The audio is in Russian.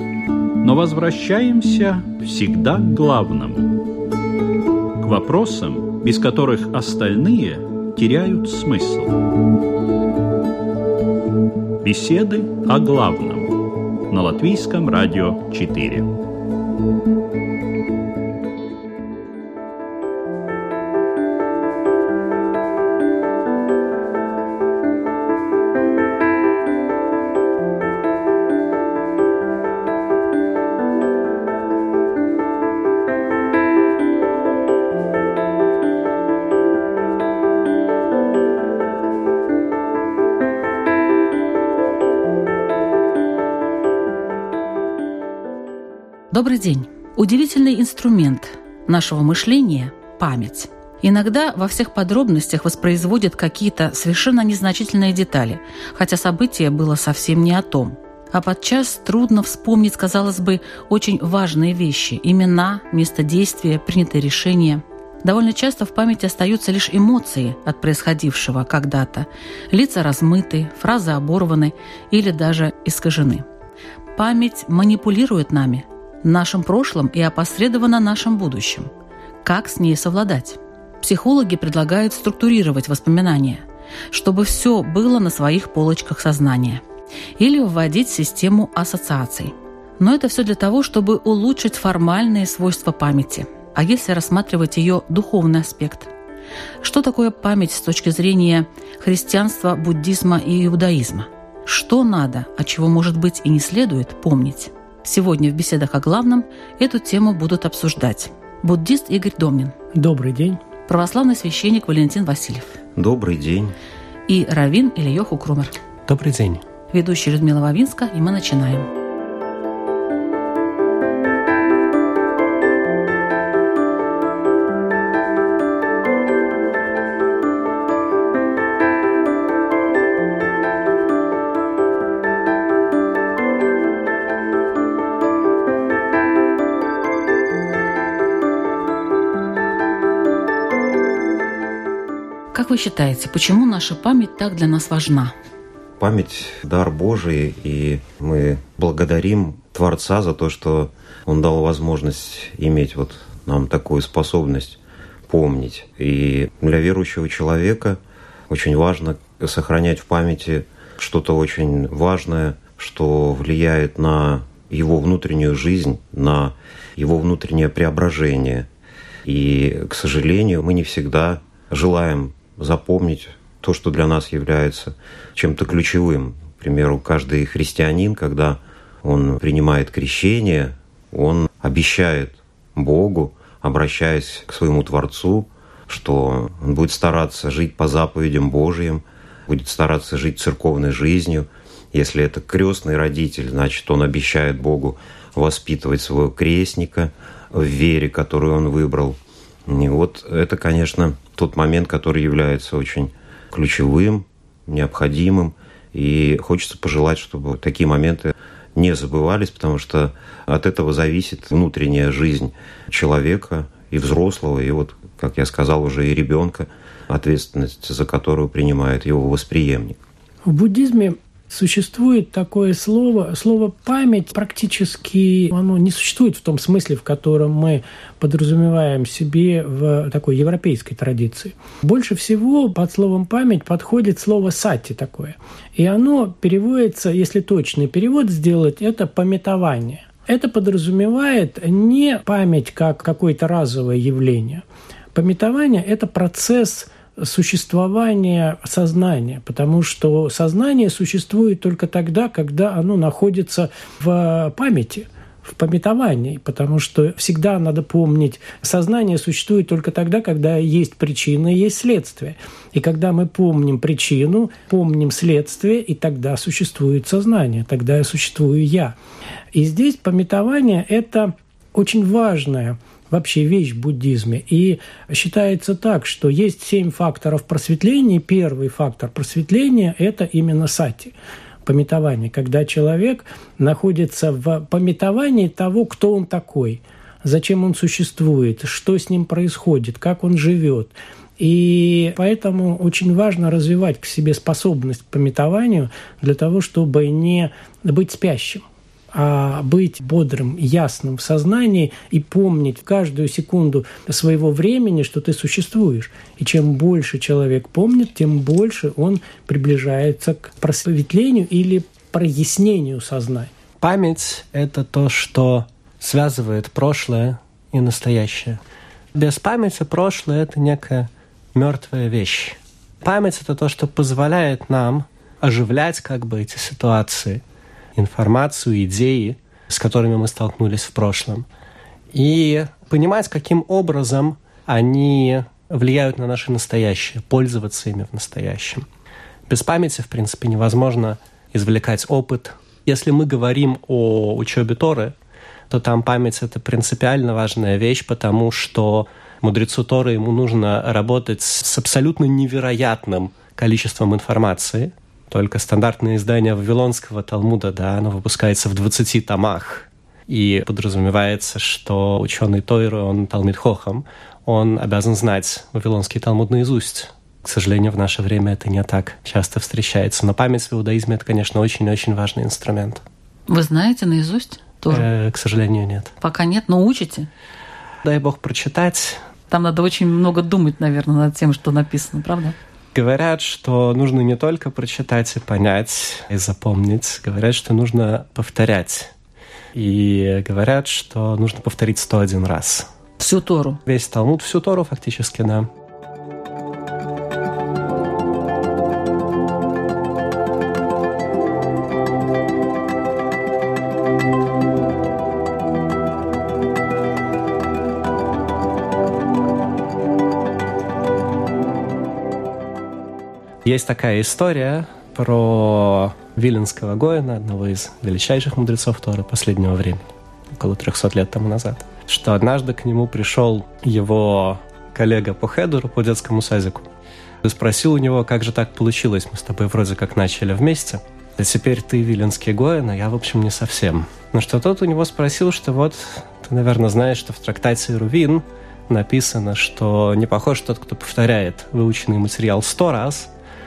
но возвращаемся всегда к главному, к вопросам, без которых остальные теряют смысл. Беседы о главном на Латвийском радио 4. Добрый день. Удивительный инструмент нашего мышления – память. Иногда во всех подробностях воспроизводят какие-то совершенно незначительные детали, хотя событие было совсем не о том. А подчас трудно вспомнить, казалось бы, очень важные вещи – имена, место действия, принятые решения. Довольно часто в памяти остаются лишь эмоции от происходившего когда-то. Лица размыты, фразы оборваны или даже искажены. Память манипулирует нами – нашим прошлым и опосредованно нашим будущим. Как с ней совладать? Психологи предлагают структурировать воспоминания, чтобы все было на своих полочках сознания. Или вводить систему ассоциаций. Но это все для того, чтобы улучшить формальные свойства памяти. А если рассматривать ее духовный аспект? Что такое память с точки зрения христианства, буддизма и иудаизма? Что надо, а чего, может быть, и не следует помнить? Сегодня в беседах о главном эту тему будут обсуждать буддист Игорь Домнин. Добрый день. Православный священник Валентин Васильев. Добрый день. И Равин Ильёху Крумер. Добрый день. Ведущая Людмила Вавинска, и мы начинаем. Как вы считаете, почему наша память так для нас важна? Память – дар Божий, и мы благодарим Творца за то, что Он дал возможность иметь вот нам такую способность помнить. И для верующего человека очень важно сохранять в памяти что-то очень важное, что влияет на его внутреннюю жизнь, на его внутреннее преображение. И, к сожалению, мы не всегда желаем запомнить то, что для нас является чем-то ключевым. К примеру, каждый христианин, когда он принимает крещение, он обещает Богу, обращаясь к своему Творцу, что он будет стараться жить по заповедям Божьим, будет стараться жить церковной жизнью. Если это крестный родитель, значит, он обещает Богу воспитывать своего крестника в вере, которую он выбрал. И вот это, конечно, тот момент, который является очень ключевым, необходимым. И хочется пожелать, чтобы такие моменты не забывались, потому что от этого зависит внутренняя жизнь человека и взрослого, и вот, как я сказал, уже и ребенка, ответственность за которую принимает его восприемник. В буддизме Существует такое слово, слово «память» практически оно не существует в том смысле, в котором мы подразумеваем себе в такой европейской традиции. Больше всего под словом «память» подходит слово «сати» такое. И оно переводится, если точный перевод сделать, это «пометование». Это подразумевает не память как какое-то разовое явление. Пометование – это процесс – существования сознания, потому что сознание существует только тогда, когда оно находится в памяти – в пометовании, потому что всегда надо помнить, сознание существует только тогда, когда есть причина и есть следствие. И когда мы помним причину, помним следствие, и тогда существует сознание, тогда я существую я. И здесь пометование – это очень важное вообще вещь в буддизме. И считается так, что есть семь факторов просветления. Первый фактор просветления – это именно сати пометование, когда человек находится в пометовании того, кто он такой, зачем он существует, что с ним происходит, как он живет. И поэтому очень важно развивать к себе способность к пометованию для того, чтобы не быть спящим а быть бодрым, ясным в сознании и помнить каждую секунду своего времени, что ты существуешь. И чем больше человек помнит, тем больше он приближается к просветлению или прояснению сознания. Память – это то, что связывает прошлое и настоящее. Без памяти прошлое – это некая мертвая вещь. Память – это то, что позволяет нам оживлять как бы эти ситуации – информацию, идеи, с которыми мы столкнулись в прошлом, и понимать, каким образом они влияют на наше настоящее, пользоваться ими в настоящем. Без памяти, в принципе, невозможно извлекать опыт. Если мы говорим о учебе Торы, то там память – это принципиально важная вещь, потому что мудрецу Торы ему нужно работать с абсолютно невероятным количеством информации – только стандартное издание Вавилонского Талмуда, да, оно выпускается в 20 томах. И подразумевается, что ученый Тойру, он Талмит Хохам, он обязан знать Вавилонский Талмуд наизусть. К сожалению, в наше время это не так часто встречается. Но память в иудаизме – это, конечно, очень-очень важный инструмент. Вы знаете наизусть тоже? Э, к сожалению, нет. Пока нет, но учите? Дай бог прочитать. Там надо очень много думать, наверное, над тем, что написано, правда? Говорят, что нужно не только прочитать и понять, и запомнить. Говорят, что нужно повторять. И говорят, что нужно повторить 101 раз. Всю Тору? Весь Талмуд, всю Тору фактически, да. Есть такая история про Виленского Гоина, одного из величайших мудрецов Торы последнего времени, около 300 лет тому назад, что однажды к нему пришел его коллега по хедеру, по детскому садику, и спросил у него, как же так получилось, мы с тобой вроде как начали вместе, а теперь ты Виленский Гоин, а я, в общем, не совсем. Но что тот у него спросил, что вот, ты, наверное, знаешь, что в трактате Рувин написано, что не похож тот, кто повторяет выученный материал сто раз,